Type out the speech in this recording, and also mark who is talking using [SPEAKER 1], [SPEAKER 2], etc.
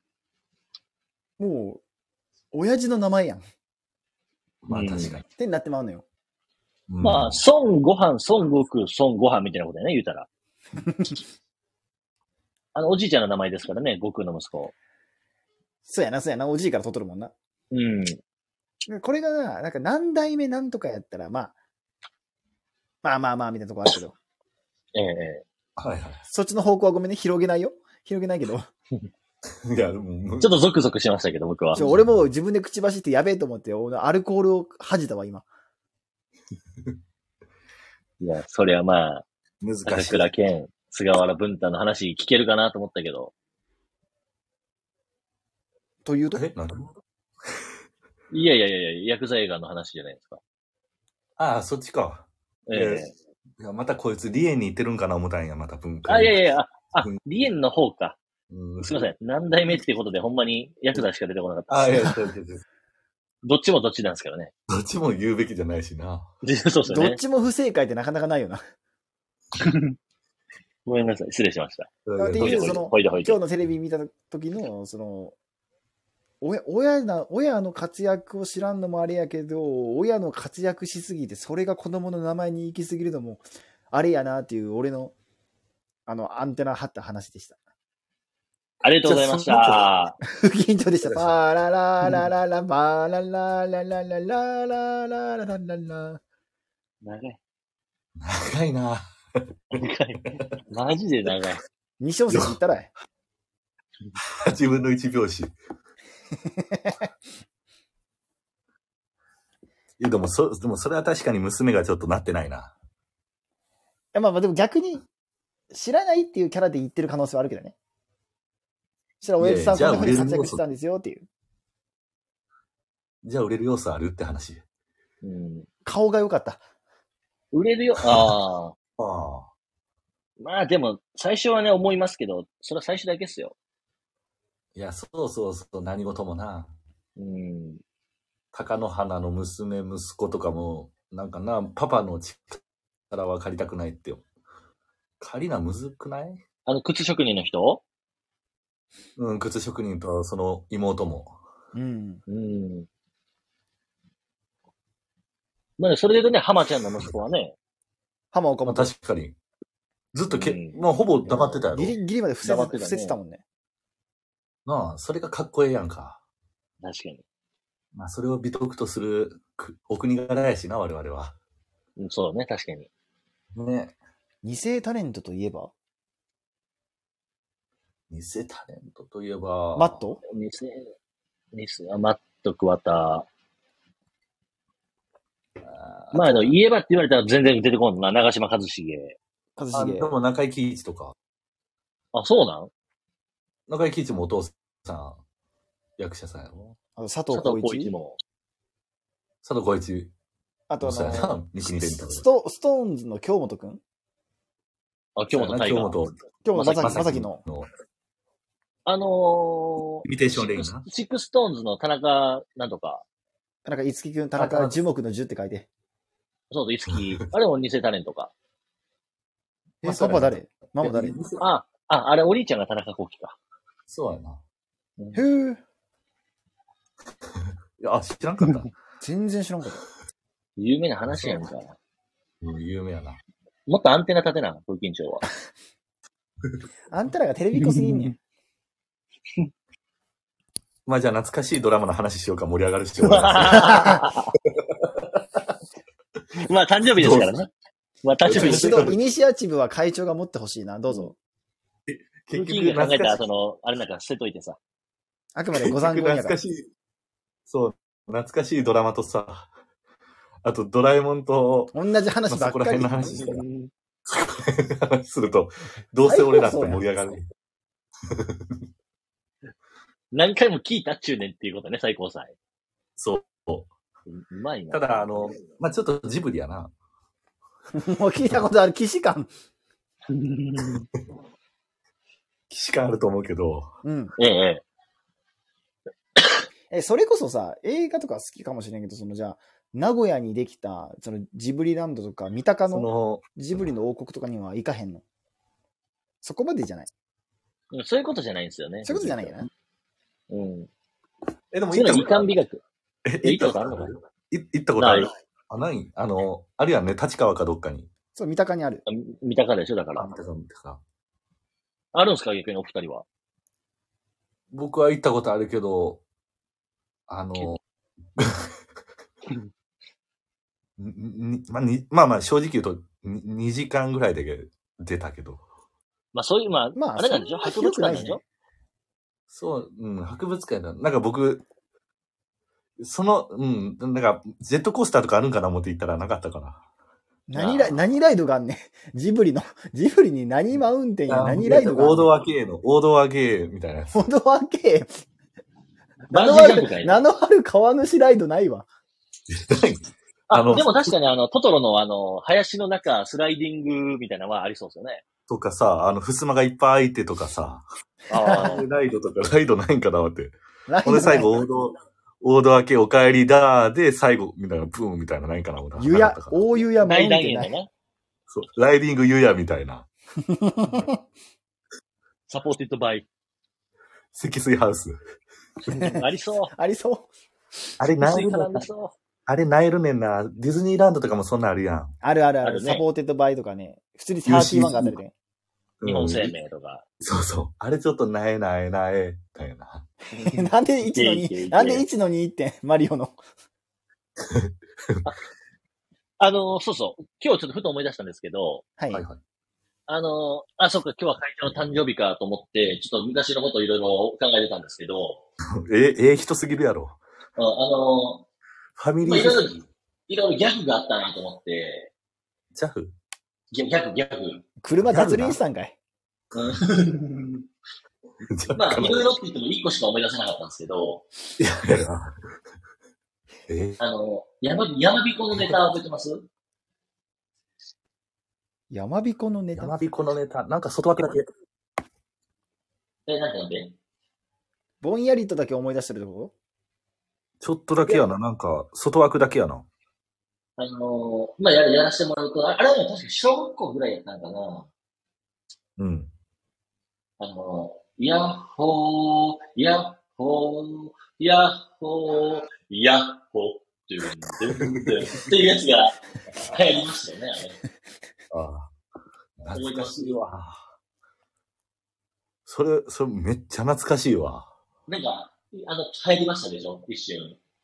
[SPEAKER 1] もう、親父の名前やん。っ
[SPEAKER 2] まあ
[SPEAKER 3] うん
[SPEAKER 2] 確かに。
[SPEAKER 1] てなってまうのよ。
[SPEAKER 2] うん
[SPEAKER 3] まあ、孫悟飯、孫悟空、孫悟飯みたいなことやね、言う たら。あの、おじいちゃんの名前ですからね、悟空の息子。
[SPEAKER 1] そうやな、そうやな、おじいから取っとるもんな。
[SPEAKER 3] うん。
[SPEAKER 1] でこれがな、なんか何代目なんとかやったら、まあ、まあまあまあ、みたいなとこあるけど、
[SPEAKER 3] ええ
[SPEAKER 2] はいは
[SPEAKER 1] そっちの方向はごめんね、広げないよ。広げないけど、
[SPEAKER 2] い。い や、でも
[SPEAKER 3] ちょっとゾクゾクしましたけど、僕は
[SPEAKER 1] ち。ょ俺も自分で口走ってやべえと思って、俺アルコールを恥じたわ、今。
[SPEAKER 3] いや、そりゃまあ、
[SPEAKER 2] 難
[SPEAKER 3] 高
[SPEAKER 2] しい。
[SPEAKER 3] 倉健、菅原文太の話聞けるかなと思ったけど、
[SPEAKER 1] というと、
[SPEAKER 2] えなんだ
[SPEAKER 3] いやいやいやいや、薬剤映画の話じゃないですか。
[SPEAKER 2] ああ、そっちか。
[SPEAKER 3] え
[SPEAKER 2] いや
[SPEAKER 3] え
[SPEAKER 2] いや、またこいつ、リエに行ってるんかな思ったんや、また文化。
[SPEAKER 3] あ、いやいやいや、ああ
[SPEAKER 2] うん、
[SPEAKER 3] リエンの方か。
[SPEAKER 2] うん。
[SPEAKER 3] すいません。何代目っていうことで、ほんまに薬剤しか出てこなかった。
[SPEAKER 2] あ、いや、そうそうそう
[SPEAKER 3] どっちもどっちなんですからね。
[SPEAKER 2] どっちも言うべきじゃないしな。
[SPEAKER 3] そうですよ
[SPEAKER 1] どっ
[SPEAKER 3] ね。
[SPEAKER 1] ちも不正解ってなかなかないよな。
[SPEAKER 3] ごめんなさい。失礼しました。
[SPEAKER 1] って
[SPEAKER 3] ほ
[SPEAKER 1] い
[SPEAKER 3] いで
[SPEAKER 1] う
[SPEAKER 3] ほい
[SPEAKER 1] そ
[SPEAKER 3] で
[SPEAKER 1] の
[SPEAKER 3] ほいでほいで
[SPEAKER 1] 今日のテレビ見た時の、その、親親な親の活躍を知らんのもあれやけど、親の活躍しすぎて、それが子供の名前に行き過ぎるのも、あれやなっていう、俺の、あの、アンテナ張った話でした。
[SPEAKER 3] ありがとうございまし
[SPEAKER 2] じゃ
[SPEAKER 3] た。
[SPEAKER 1] 不緊張でした。パラララララ、パララララララララララララ。
[SPEAKER 3] 長い。
[SPEAKER 2] 長い な。
[SPEAKER 3] 長い。マジで長い。
[SPEAKER 1] 二小節いったらえ
[SPEAKER 2] 8分の1拍子。いやでもそ、でもそれは確かに娘がちょっとなってないな。
[SPEAKER 1] え。まあまあでも逆に、知らないっていうキャラで言ってる可能性はあるけどね。そしたら、親父さん
[SPEAKER 2] いやいや
[SPEAKER 1] こんな風に
[SPEAKER 2] じ
[SPEAKER 1] 活
[SPEAKER 2] ゃあ
[SPEAKER 1] 躍してたんですよっていう。
[SPEAKER 2] じゃあ売れる要素あるって話。
[SPEAKER 3] うん。
[SPEAKER 1] 顔が良かった。
[SPEAKER 3] 売れるよ。ああ。
[SPEAKER 2] ああ。
[SPEAKER 3] まあでも、最初はね、思いますけど、それは最初だけですよ。
[SPEAKER 2] いや、そうそうそう、何事もな。
[SPEAKER 3] うん。
[SPEAKER 2] 高野花の娘、息子とかも、なんかな、パパの力は借りたくないって。借りなむずくない
[SPEAKER 3] あの、靴職人の人
[SPEAKER 2] うん、靴職人とその妹も。
[SPEAKER 1] うん。
[SPEAKER 3] うん。まあ、それで言うとね、浜ちゃんの息子はね、
[SPEAKER 1] 浜岡
[SPEAKER 2] まあ
[SPEAKER 1] 本。
[SPEAKER 2] 確かに。ずっとけ、
[SPEAKER 3] うん
[SPEAKER 2] まあほぼ黙ってたやろ
[SPEAKER 1] ギ。リギリまで伏せ
[SPEAKER 3] 黙ってた
[SPEAKER 1] 伏せ
[SPEAKER 3] ね
[SPEAKER 1] てたもんね。
[SPEAKER 2] なあ、それがかっこええやんか。
[SPEAKER 3] 確かに。
[SPEAKER 2] まあそれを美徳とするくお国柄やしな、我々は。
[SPEAKER 3] うんそうね、確かに。
[SPEAKER 2] ね。
[SPEAKER 1] 二世タレントといえば、
[SPEAKER 2] 偽タレントといえば。
[SPEAKER 1] マット
[SPEAKER 3] ミス、ミス、あマット、桑田。
[SPEAKER 2] あー
[SPEAKER 3] まあ、でも言えばって言われたら全然出てこんな。長嶋一茂。
[SPEAKER 1] 一
[SPEAKER 2] あで
[SPEAKER 1] 茂。
[SPEAKER 2] も中井貴一とか。
[SPEAKER 3] あ、そうなん
[SPEAKER 2] 中井貴一もお父さん、役者さんやろ。
[SPEAKER 1] あと佐藤
[SPEAKER 3] 佐藤浩
[SPEAKER 1] 浩
[SPEAKER 3] 一
[SPEAKER 1] 市。
[SPEAKER 3] も。
[SPEAKER 2] 佐藤浩一。
[SPEAKER 1] あとあ
[SPEAKER 2] そうや
[SPEAKER 1] の、
[SPEAKER 2] な。三國連太郎
[SPEAKER 1] ストストーンズの京本くん
[SPEAKER 3] あ、京本大
[SPEAKER 2] 京
[SPEAKER 3] 河。
[SPEAKER 2] 本。
[SPEAKER 1] 京本正
[SPEAKER 3] ま
[SPEAKER 1] 樹正樹の。
[SPEAKER 3] あの
[SPEAKER 2] イミテーションレイン
[SPEAKER 3] ー、
[SPEAKER 2] な。
[SPEAKER 3] シックストーンズの田中なんとか、
[SPEAKER 1] なんか、いつきくん、田中樹木の樹って書いて。
[SPEAKER 3] そうそう、いつ き、あれも偽タレントか。
[SPEAKER 1] え、
[SPEAKER 2] まあ
[SPEAKER 1] パパ誰ママ誰
[SPEAKER 2] え
[SPEAKER 1] へ
[SPEAKER 3] あ、あ、あれ、お兄ちゃんが田中幸喜か。
[SPEAKER 2] そうやな。
[SPEAKER 1] え、
[SPEAKER 2] いやあ、知らんか った。
[SPEAKER 1] 全然知らんかった。
[SPEAKER 3] 有名な話やんか。
[SPEAKER 2] うん有名やな。
[SPEAKER 3] もっとアンテナ立てな、小池 長は。
[SPEAKER 1] あんたらがテレビっ子すぎんねん。
[SPEAKER 2] まあじゃあ懐かしいドラマの話しようか盛り上がる必要 ない。
[SPEAKER 3] まあ、誕生日ですからね。まあ、誕生日です
[SPEAKER 1] 一
[SPEAKER 3] けど
[SPEAKER 1] 度、イニシアチブは会長が持ってほしいな。どうぞ。
[SPEAKER 3] ル
[SPEAKER 2] 結
[SPEAKER 3] ーキング考えたら、
[SPEAKER 2] し
[SPEAKER 3] その、あれなんか捨てといてさ。
[SPEAKER 1] あくま
[SPEAKER 2] い
[SPEAKER 1] でご参考にや
[SPEAKER 2] 結
[SPEAKER 1] から
[SPEAKER 2] 局懐か。しい。そう、懐かしいドラマとさ、あとドラえもんと、
[SPEAKER 1] 同じ
[SPEAKER 2] まあ、
[SPEAKER 1] 話ば
[SPEAKER 2] そ
[SPEAKER 1] っ
[SPEAKER 2] こら
[SPEAKER 1] かり
[SPEAKER 2] 辺の。話したら
[SPEAKER 3] うん
[SPEAKER 2] 話すると、どうせ俺らって盛り上がる。
[SPEAKER 3] 何回も聞いたっちゅうねんっていうことね、最高裁。
[SPEAKER 2] そう。
[SPEAKER 3] ううまいな。
[SPEAKER 2] ただ、あの、まあちょっとジブリやな。
[SPEAKER 1] もう聞いたことある。騎士感。
[SPEAKER 2] 既視感あると思うけど、
[SPEAKER 1] うん。
[SPEAKER 3] ええ、
[SPEAKER 1] え、それこそさ、映画とか好きかもしれんけど、そのじゃあ、名古屋にできた、そのジブリランドとか、三鷹
[SPEAKER 2] そ
[SPEAKER 1] の
[SPEAKER 2] の、
[SPEAKER 1] ジブリの王国とかには行かへんの。そこまでじゃない。
[SPEAKER 3] ええ。そういうことじゃないんですよね。
[SPEAKER 1] そういうことじゃないよな。
[SPEAKER 3] うん。
[SPEAKER 2] え、でも
[SPEAKER 3] そういうの
[SPEAKER 2] 行ったこ
[SPEAKER 3] 遺
[SPEAKER 2] と
[SPEAKER 3] 憾美学。
[SPEAKER 2] ある
[SPEAKER 3] え、いいことあるのかない
[SPEAKER 2] 行ったことある
[SPEAKER 3] ない。
[SPEAKER 2] あ、ない。あの、あるやんね、立川かどっかに。
[SPEAKER 1] そう、三鷹にある。
[SPEAKER 3] あ三鷹でしょ、だか
[SPEAKER 2] あ、
[SPEAKER 3] ら
[SPEAKER 2] 見。たか見たか。
[SPEAKER 3] あるんですか、逆にお二人は。
[SPEAKER 2] 僕は行ったことあるけど、あの、 んんまあ、にまあまあ正直言うと、に2時間ぐらいで出たけど。
[SPEAKER 3] まあ、そういう、まあ、
[SPEAKER 1] まあ
[SPEAKER 3] あれなんでしょ
[SPEAKER 1] そ
[SPEAKER 3] 博
[SPEAKER 1] んな
[SPEAKER 3] 物
[SPEAKER 1] 広くな
[SPEAKER 3] 館
[SPEAKER 1] い
[SPEAKER 3] なんでしょ
[SPEAKER 2] そう、うん、博物館だ。なんか僕、その、うん、なんか、ジェットコースターとかあるんかな思って行ったらなかったから。
[SPEAKER 1] 何ライ何ライドがあんねん。 ジブリの、ジブリに何マウンテンや何ライドがあんね
[SPEAKER 2] 王
[SPEAKER 1] ん
[SPEAKER 2] 道アゲーの、王道アゲーみたいなやつ。
[SPEAKER 1] ほどわけ。名の
[SPEAKER 3] バンジー
[SPEAKER 1] あ
[SPEAKER 3] ジャンプか
[SPEAKER 1] る、
[SPEAKER 3] い
[SPEAKER 1] 名のある川主ライドないわ。
[SPEAKER 2] あ
[SPEAKER 3] あ、
[SPEAKER 2] の
[SPEAKER 3] でも確かにあの、トトロのあの、林の中、スライディングみたいなのはありそうですよね。
[SPEAKER 2] とかさ、あの、襖がいっぱい開いてとかさ、
[SPEAKER 3] あ あ。
[SPEAKER 2] ライドとか、ライドないんかな思って。
[SPEAKER 1] ライ
[SPEAKER 2] ほ
[SPEAKER 1] ド
[SPEAKER 2] ん
[SPEAKER 1] ない
[SPEAKER 2] で最後、王道、王道明け、お帰りだーで、最後、みたいな、プーンみたいな、ないかな、俺
[SPEAKER 1] 湯
[SPEAKER 2] な
[SPEAKER 1] や
[SPEAKER 2] かった、から
[SPEAKER 1] 大湯やマウン
[SPEAKER 3] 大団
[SPEAKER 1] テン
[SPEAKER 3] 円
[SPEAKER 1] な
[SPEAKER 3] の
[SPEAKER 1] い。
[SPEAKER 3] ね、
[SPEAKER 2] そうライディング湯やみたいな。
[SPEAKER 3] サポーティッドバイ。
[SPEAKER 2] 積水ハウス。
[SPEAKER 3] ありそう。
[SPEAKER 1] ありそう。
[SPEAKER 2] あれ、
[SPEAKER 3] 薄いからありそう。
[SPEAKER 2] あれ、なえるねんな。ディズニーランドとかもそんなんあるやん。
[SPEAKER 1] あるあるあ
[SPEAKER 3] あ
[SPEAKER 1] る。
[SPEAKER 3] るね
[SPEAKER 1] サポーテッドバイとかね。普通に31があったりね。
[SPEAKER 3] 日本生
[SPEAKER 2] 製
[SPEAKER 3] 命とか。
[SPEAKER 2] そうそう。あれちょっと、なえなえなえ、みたいな。
[SPEAKER 1] なんで1の
[SPEAKER 3] いけいけいけ
[SPEAKER 1] 2、なんで1の2って、マリオの。
[SPEAKER 3] あの、そうそう。今日ちょっとふと思い出したんですけど、
[SPEAKER 1] はい。
[SPEAKER 2] はいはい。
[SPEAKER 3] あの、あ、そっか、今日は会長の誕生日かと思って、ちょっと昔のこといろいろ考えてたんですけど、
[SPEAKER 2] え、ええ人すぎるやろ。
[SPEAKER 3] ああの、
[SPEAKER 2] ファミリ
[SPEAKER 3] まあ、
[SPEAKER 2] ー
[SPEAKER 3] い
[SPEAKER 2] フェ
[SPEAKER 3] ろ
[SPEAKER 2] ス
[SPEAKER 3] いろ、いろいろギャグがあったなと思って、
[SPEAKER 2] ジャフ
[SPEAKER 3] ギャギャグ、ギャグ。
[SPEAKER 1] 車脱輪したんかい。
[SPEAKER 2] ジャフ
[SPEAKER 3] まあ、
[SPEAKER 2] か
[SPEAKER 3] い
[SPEAKER 2] な
[SPEAKER 3] ろいろって言っても1個しか思い出せなかったんですけど、
[SPEAKER 2] いやいやえ
[SPEAKER 3] あの、やま、やまびこのネタ覚えてます
[SPEAKER 1] やまびこのネ
[SPEAKER 2] や
[SPEAKER 1] タ。
[SPEAKER 2] まびこのネタ、なんか外枠だけ。
[SPEAKER 3] え、なんてなんで
[SPEAKER 1] ぼんやりとだけ思い出してるとこ
[SPEAKER 2] ちょっとだけやな、なんか、外枠だけやな。
[SPEAKER 3] あの、まあ、やる、やらせてもらうと、ああれはね確か小学校ぐらいやったんかな。
[SPEAKER 2] うん。
[SPEAKER 3] あの、ヤッホー、ヤッホー、ヤッホー、ヤッホーっていう、っていうやつが流行りましたよね、あれ。
[SPEAKER 2] ああ。
[SPEAKER 3] 思い出す
[SPEAKER 2] わ。それ、それめっちゃ懐かしいわ。
[SPEAKER 3] なんか、あの、入りましたでしょ一瞬。